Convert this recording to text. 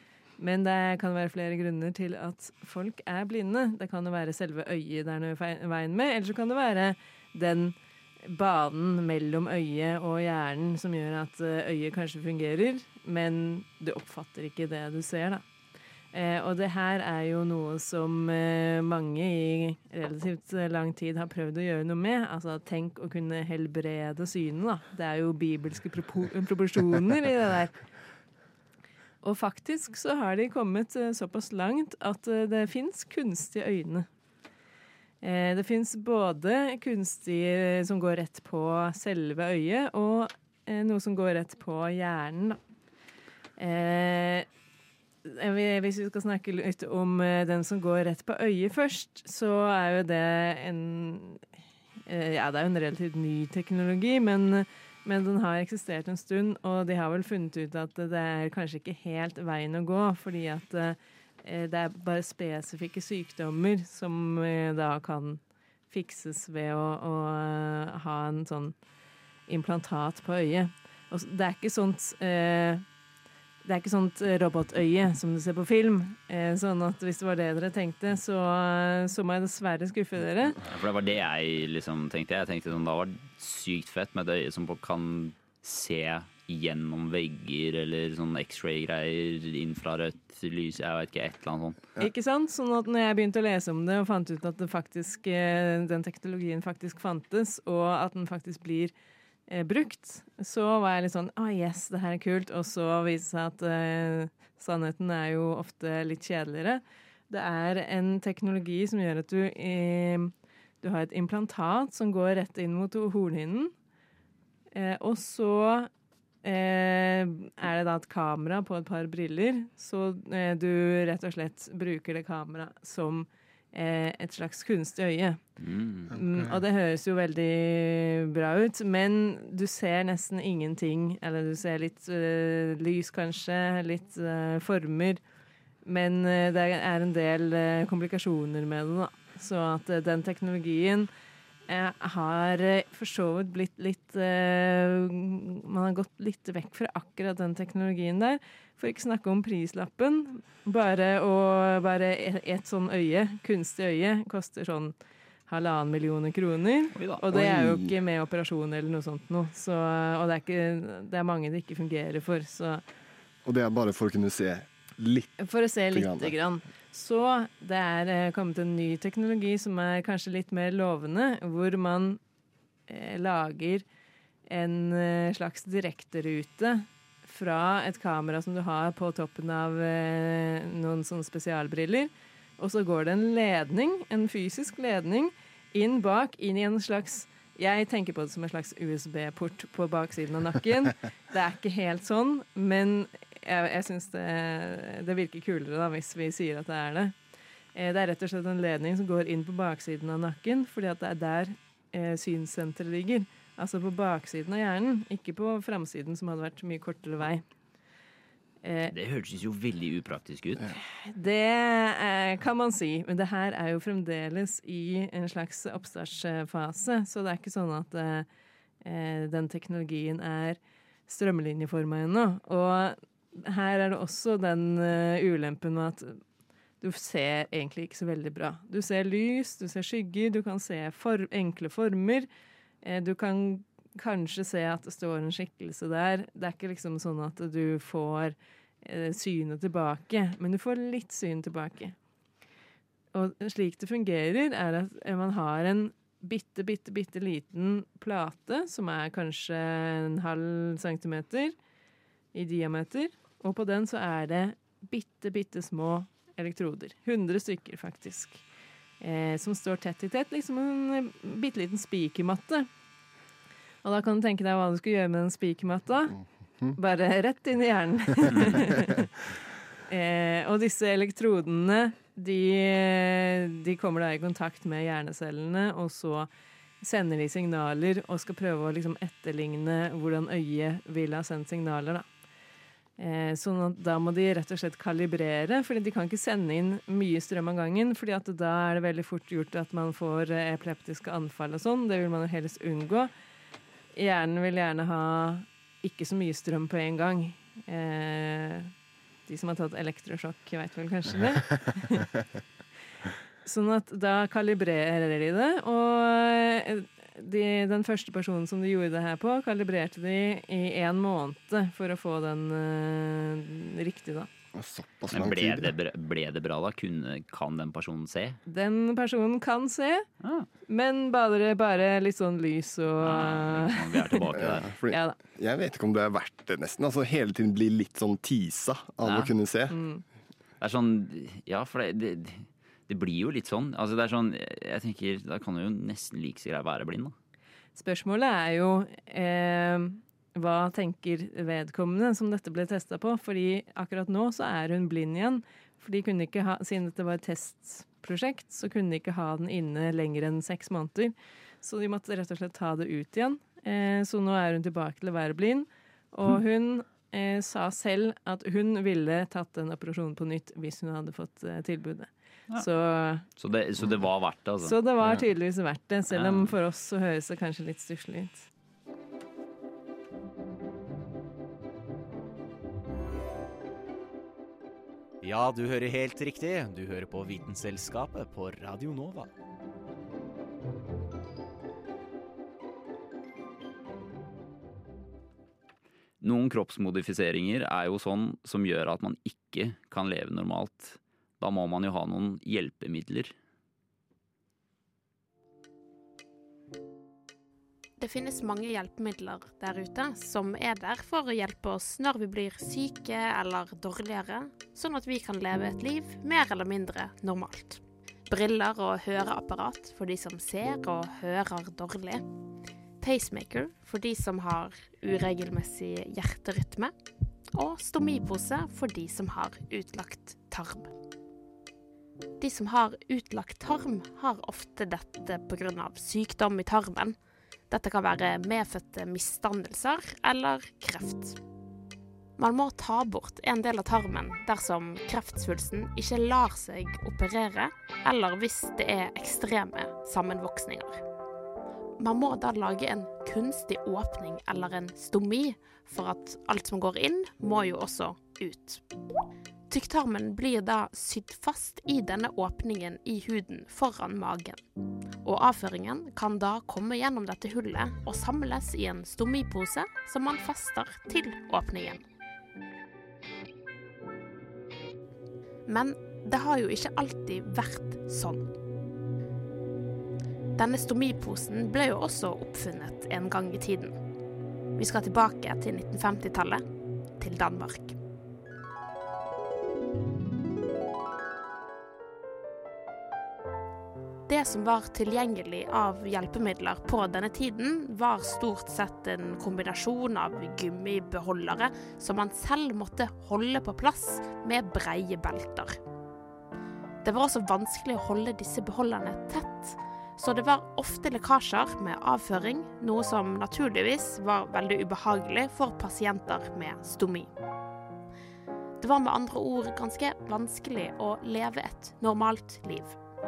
Men det kan være flere grunner til at folk er blinde. Det kan jo være selve øyet det er noe veien med, eller så kan det være den banen mellom øyet og hjernen som gjør at eh, øyet kanskje fungerer, men du oppfatter ikke det du ser, da. Eh, og det her er jo noe som eh, mange i relativt eh, lang tid har prøvd å gjøre noe med. Altså tenk å kunne helbrede synet, da. Det er jo bibelske proporsjoner i det der. Og faktisk så har de kommet eh, såpass langt at eh, det fins kunstige øyne. Eh, det fins både kunstige som går rett på selve øyet, og noe som går rett på hjernen. Da. Eh, hvis vi skal snakke litt om eh, den som går rett på øyet først, så er jo det en eh, Ja, det er jo en relativt ny teknologi, men, men den har eksistert en stund, og de har vel funnet ut at det er kanskje ikke helt veien å gå, fordi at eh, det er bare spesifikke sykdommer som eh, da kan fikses ved å, å eh, ha en sånn implantat på øyet. Og det er ikke sånt eh, det er ikke sånt eh, robotøye som du ser på film. Eh, sånn at hvis det var det dere tenkte, så, så må jeg dessverre skuffe dere. Ja, For det var det jeg liksom tenkte. Jeg tenkte sånn, det var sykt fett med et øye som kan se gjennom vegger eller sånn X-ray-greier, infrarødt lys, jeg vet ikke, et eller annet sånt. Ikke sant? Sånn at når jeg begynte å lese om det og fant ut at det faktisk, eh, den teknologien faktisk fantes, og at den faktisk blir eh, brukt, så var jeg litt sånn ah yes, det her er kult. Og så viste det seg at eh, sannheten er jo ofte litt kjedeligere. Det er en teknologi som gjør at du eh, Du har et implantat som går rett inn mot hornhinnen, eh, og så eh, er det da et kamera på et par briller, så eh, du rett og slett bruker det kameraet som eh, et slags kunstig øye. Mm, og det høres jo veldig bra ut, men du ser nesten ingenting. Eller du ser litt uh, lys, kanskje, litt uh, former. Men uh, det er en del eh, komplikasjoner med det, da. Så at eh, den teknologien eh, har eh, for så vidt blitt litt uh, Man har gått litt vekk fra akkurat den teknologien der. For ikke snakke om prislappen. Bare, å, bare et, et sånn øye, kunstig øye, koster sånn halvannen millioner kroner. Og det er jo ikke med operasjon eller noe sånt noe. Så, og det er, ikke, det er mange det ikke fungerer for. Så Og det er bare for å kunne se litt. for å se Lite lite grann. Så det er eh, kommet en ny teknologi som er kanskje litt mer lovende, hvor man eh, lager en eh, slags direkterute fra et kamera som du har på toppen av eh, noen sånne spesialbriller. Og så går det en ledning, en fysisk ledning, inn bak, inn i en slags jeg tenker på det som en slags USB-port på baksiden av nakken. Det er ikke helt sånn, men jeg, jeg syns det, det virker kulere da, hvis vi sier at det er det. Eh, Det er rett og slett en ledning som går inn på baksiden av nakken, fordi at det er der eh, synssenteret ligger. Altså på baksiden av hjernen, ikke på framsiden, som hadde vært mye kortere vei. Eh, Det hørtes jo veldig upraktisk ut. det eh, kan man si, men det her er jo fremdeles i en slags oppstartsfase, så det er ikke sånn at eh, den teknologien er strømlinjeforma ennå. Og her er det også den eh, ulempen med at du ser egentlig ikke så veldig bra. Du ser lys, du ser skygger, du kan se for, enkle former. Eh, du kan kanskje se at det står en skikkelse der. Det er ikke liksom sånn at du får eh, synet tilbake, men du får litt syn tilbake. Og slik det fungerer, er at man har en bitte, bitte, bitte liten plate, som er kanskje en halv centimeter i diameter, og på den så er det bitte, bitte små elektroder. 100 stykker, faktisk. Eh, som står tett i tett, liksom en eh, bitte liten spikermatte. Og da kan du tenke deg hva du skal gjøre med den spikermatta. Bare rett inn i hjernen. eh, og disse elektrodene, de, de kommer da i kontakt med hjernecellene, og så sender de signaler og skal prøve å liksom etterligne hvordan øyet vil ha sendt signaler. da. Eh, sånn at da må de rett og slett kalibrere, fordi de kan ikke sende inn mye strøm av gangen. fordi at da er det veldig fort gjort at man får eh, epileptiske anfall og sånn. Det vil man jo helst unngå. Hjernen vil gjerne ha ikke så mye strøm på en gang. Eh, de som har tatt elektrosjokk, vet vel kanskje det. sånn at da kalibrerer de det, og de, den første personen som de gjorde det her på, kalibrerte de i en måned for å få den uh, riktig, da. Såpass Men lang ble tid. det, ble det bra, da? Kunne, kan den personen se? Den personen kan se, men bare, bare litt sånn lys og Vi er tilbake der. ja, Ja da. Jeg vet ikke om det er verdt det, nesten. Altså Hele tiden blir litt sånn tisa av Ja. å kunne se. Det er sånn Ja, for det, det, det blir jo litt sånn. Altså, det er sånn Jeg tenker, Da kan du jo nesten like så greit være blind, da. Spørsmålet er jo eh, hva tenker vedkommende som dette ble testa på? Fordi akkurat nå så er hun blind igjen. For de kunne ikke ha, Siden dette var et testprosjekt, så kunne de ikke ha den inne lenger enn seks måneder. Så de måtte rett og slett ta det ut igjen. Eh, så nå er hun tilbake til å være blind. Og hun eh, sa selv at hun ville tatt den operasjonen på nytt hvis hun hadde fått eh, tilbudet. Så Så det, så det var verdt det, altså. så det var tydeligvis verdt det, selv om for oss så høres det kanskje litt stusslig ut. Ja, du hører helt riktig. Du hører på Vitenselskapet på Radio Nova. Noen kroppsmodifiseringer er jo sånn som gjør at man ikke kan leve normalt. Da må man jo ha noen hjelpemidler. Det finnes mange hjelpemidler der ute som er der for å hjelpe oss når vi blir syke eller dårligere, sånn at vi kan leve et liv mer eller mindre normalt. Briller og høreapparat for de som ser og hører dårlig. Pacemaker for de som har uregelmessig hjerterytme. Og stomipose for de som har utlagt tarm. De som har utlagt tarm, har ofte dette pga. sykdom i tarmen. Dette kan være medfødte misdannelser eller kreft. Man må ta bort en del av tarmen dersom kreftsvulsten ikke lar seg operere, eller hvis det er ekstreme sammenvoksninger. Man må da lage en kunstig åpning eller en stomi, for at alt som går inn, må jo også ut. Tykktarmen blir da sydd fast i denne åpningen i huden foran magen. Og avføringen kan da komme gjennom dette hullet og samles i en stomipose som man fester til åpningen. Men det har jo ikke alltid vært sånn. Denne stomiposen ble jo også oppfunnet en gang i tiden. Vi skal tilbake til 1950-tallet, til Danmark. Det som var tilgjengelig av hjelpemidler på denne tiden, var stort sett en kombinasjon av gummibeholdere som man selv måtte holde på plass med breie belter. Det var også vanskelig å holde disse beholderne tett, så det var ofte lekkasjer med avføring, noe som naturligvis var veldig ubehagelig for pasienter med stomi. Det var med andre ord ganske vanskelig å leve et normalt liv.